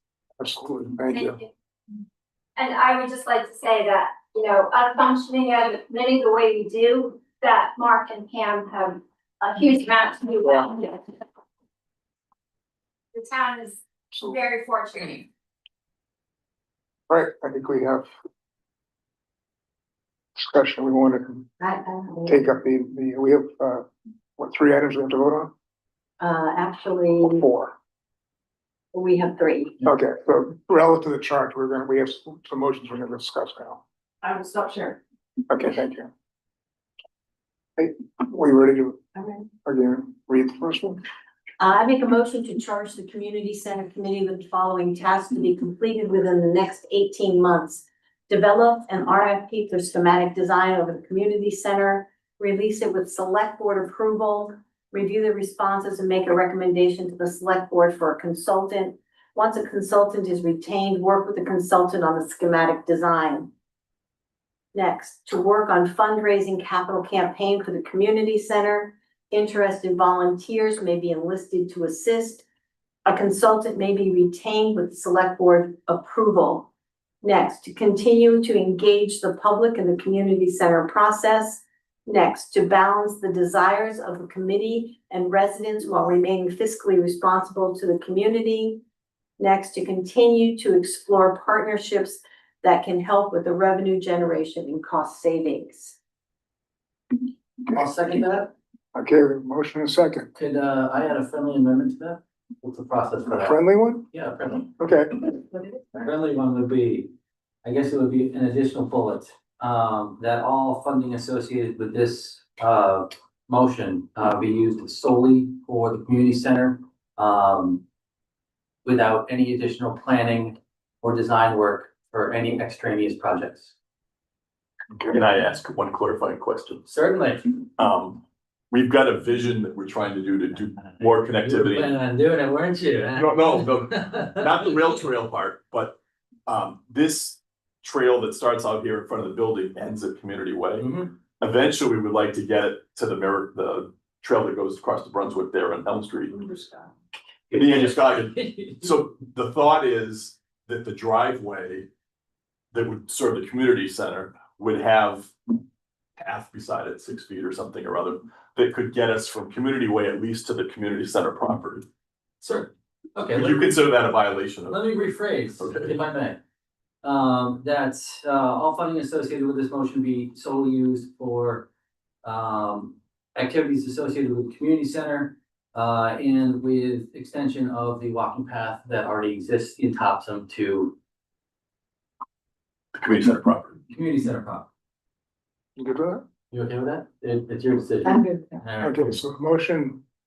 Absolutely, thank you. Thank you. And I would just like to say that, you know, us functioning as a committee the way we do, that Mark and Pam have a huge amount to do well. The town is So, very fortunate. right, I think we have discussion we wanted to I, I don't know. take up the, the, we have, uh, what, three items we have to vote uh, on? actually, Four. we have three. Okay, so relative to the chart, we're gonna, we have some motions we're gonna discuss now. I will stop share. Okay, thank you. Hey, were you ready to, Okay. again, read the first one? Uh, I make a motion to charge the community center committee with the following tasks to be completed within the next eighteen months. Develop an RFP for schematic design of the community center, release it with select board approval, review the responses and make a recommendation to the select board for a consultant. Once a consultant is retained, work with the consultant on the schematic design. Next, to work on fundraising capital campaign for the community center, Interested volunteers may be enlisted to assist. A consultant may be retained with select board approval. Next, to continue to engage the public in the community center process. Next, to balance the desires of the committee and residents while remaining fiscally responsible to the community. Next, to continue to explore partnerships that can help with the revenue generation and cost savings. I'll second that. Okay, motion and second. Could, uh, I add a friendly amendment to that? What's the process for A that? friendly one? Yeah, friendly. Okay, Friendly one would be, I guess it would be an additional bullet, um, that all funding associated with this, uh, motion, uh, be used solely for the community center, um, without any additional planning or design work for any extraneous projects. Can I ask one clarifying question? Certainly. Um, we've got a vision that we're trying to do to do more You were planning connectivity. on doing it, weren't you? No, no, no, not the rail trail part, but um, this trail that starts out here in front of the building ends at Community Way. Mhm. Eventually, we would like to get it to the mer the trail that goes across the Brunswick there on Elm Street. Yeah, just got So the thought is that the driveway that would serve the community center would have path beside it, six feet or something or other, that could get us from community way at least to the community center property. Sir, okay, Would let you me, consider that a violation of? let me rephrase, Okay. if I may. Um, that, uh, all funding associated with this motion be solely used for, um, activities associated with the community center, uh, and with extension of the walking path that already exists in Topsom to The community center property. community center property. you good with You okay with that? It, it's your decision. I'm good with that. that? Alright. Okay, so motion,